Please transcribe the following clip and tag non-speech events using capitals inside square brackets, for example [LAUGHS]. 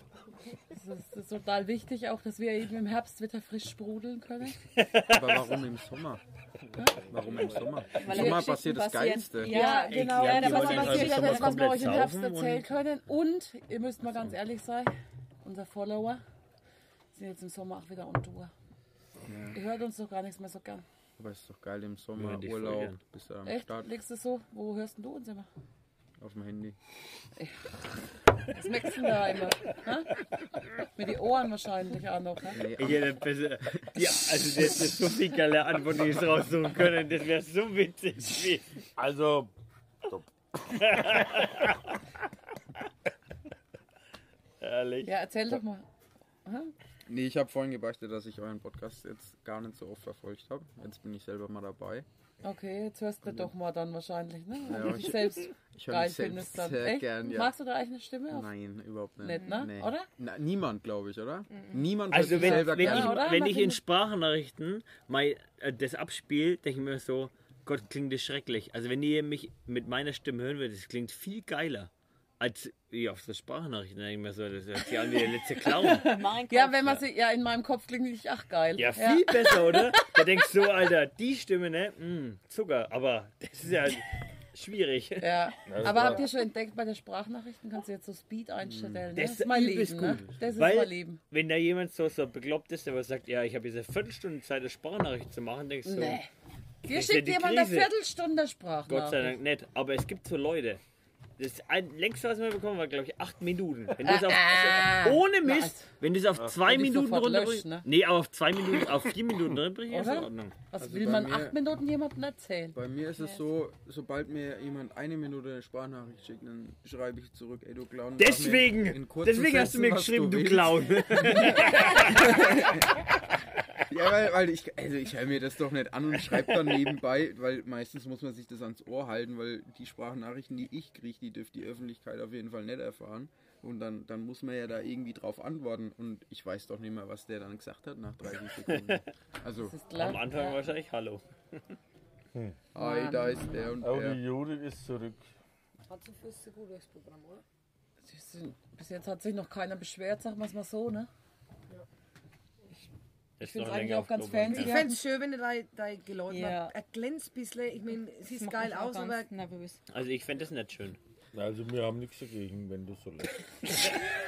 Es ist, ist total wichtig auch, dass wir eben im Herbst wieder frisch sprudeln können. Aber warum im Sommer? Warum im Sommer? Im Sommer Geschichten passiert das passieren. Geilste. Ja, genau. Ja, da die was wollen was also wir schon was was wir euch im komplett Herbst saufen erzählen können. Und ihr müsst mal ganz ehrlich sein, unser Follower sind jetzt im Sommer auch wieder on Tour. Ihr hört uns doch gar nichts mehr so gern. Aber ist doch geil im Sommer, Würden die Urlaub, folgern. bist du am Echt? Start Legst du so? Wo hörst denn du uns immer? auf dem Handy. Was merkst du denn da immer? Ha? Mit den Ohren wahrscheinlich auch noch. Ne? Ey, Ich hätte besser. Ja, also das ist so viel geile Antwort, die ich raussuchen können. Das wäre so witzig. Wie, Also, [LAUGHS] ehrlich. Ja, erzähl doch mal. Nee, ich habe vorhin gebeichtet, dass ich euren Podcast jetzt gar nicht so oft verfolgt habe. Jetzt bin ich selber mal dabei. Okay, jetzt hörst du doch mal dann wahrscheinlich, ne? Ja, Wenn du dich ich- selbst Ich höre geil mich selbst findest dann. sehr Echt? gern, ja. Magst du deine eigene Stimme? Auf? Nein, überhaupt nicht. Nicht, ne? Oder? Mhm. Na, niemand, glaube ich, oder? Niemand hört Also sich wenn, selber wenn, gern. Ja, oder? ich, wenn ich in Martin? Sprachnachrichten mein, äh, das abspiele, denke ich mir so, Gott, klingt das schrecklich. Also wenn ihr mich mit meiner Stimme hören würdet, das klingt viel geiler. Als ja, auf der Sprachnachrichten denke ich mir so, das ist ja wie der letzte Clown. [LAUGHS] Ja, wenn man sie, ja, in meinem Kopf klingt ich, ach geil. Ja, viel besser, oder? Da denkst du, Alter, die Stimme, ne? Mm, Zucker, aber das ist ja halt schwierig. Ja. Aber habt ihr schon entdeckt, bei den Sprachnachrichten kannst du jetzt so Speed einstellen. Ne? Das Das ist mein ist übelst Leben. Ne? gut. Das ist Weil- mein Leben. Wenn da jemand so, so bekloppt ist, der sagt, ja, ich habe jetzt eine Viertelstunde Zeit, eine Sprachnachricht zu machen, denkst du, Nee. Dir ist ja schickt die jemand eine Krise. Viertelstunde Gott sei Sprachnachricht. Dank nicht. Aber es gibt so Leute. Das ein, längste, was wir bekommen, war, glaube ich, acht Minuten. Wenn das auf, Ah, ohne Mist, wenn das auf zwei Würde ich Minuten also, sofort runterbringst. löschen, ne? Nee, aber auf zwei Minuten, auf vier Minuten [LAUGHS] runterbringst, ist in Oder? Ordnung. Was Also will bei man mir- acht Minuten jemandem erzählen? Bei mir ist es so, sobald mir jemand eine Minute eine Sprachnachricht schickt, dann schreibe ich zurück, ey du Clown. sag mir Deswegen, in kurzen deswegen hast du Sätzen, mir was geschrieben, du willst. Clown. [LAUGHS] [LAUGHS] Ja, weil, weil ich, also ich höre mir das doch nicht an und schreibe dann nebenbei, weil meistens muss man sich das ans Ohr halten, weil die Sprachnachrichten, die ich kriege, die dürfte die Öffentlichkeit auf jeden Fall nicht erfahren. Und dann, dann muss man ja da irgendwie drauf antworten. Und ich weiß doch nicht mehr, was der dann gesagt hat nach 30 [LAUGHS] Sekunden. Also, Das ist Am klar. Anfang wahrscheinlich Hallo. hi, da ist der und oh, der. die Judith ist zurück. Hat so fürs gut durchs Programm, oder? Sie sind- Bis jetzt hat sich noch keiner beschwert, sagen wir es mal so, ne? Ich find's eigentlich auch ganz fancy. Ich Ja. fände es schön, wenn du dein, dein Geläut Ja. mal- er glänzt ein bisschen. Ich meine, Das sieht macht geil mich auch aus, ganz aber nervös. Also ich fände das nicht schön. Also wir haben nichts dagegen, wenn du so lässt. Ähm,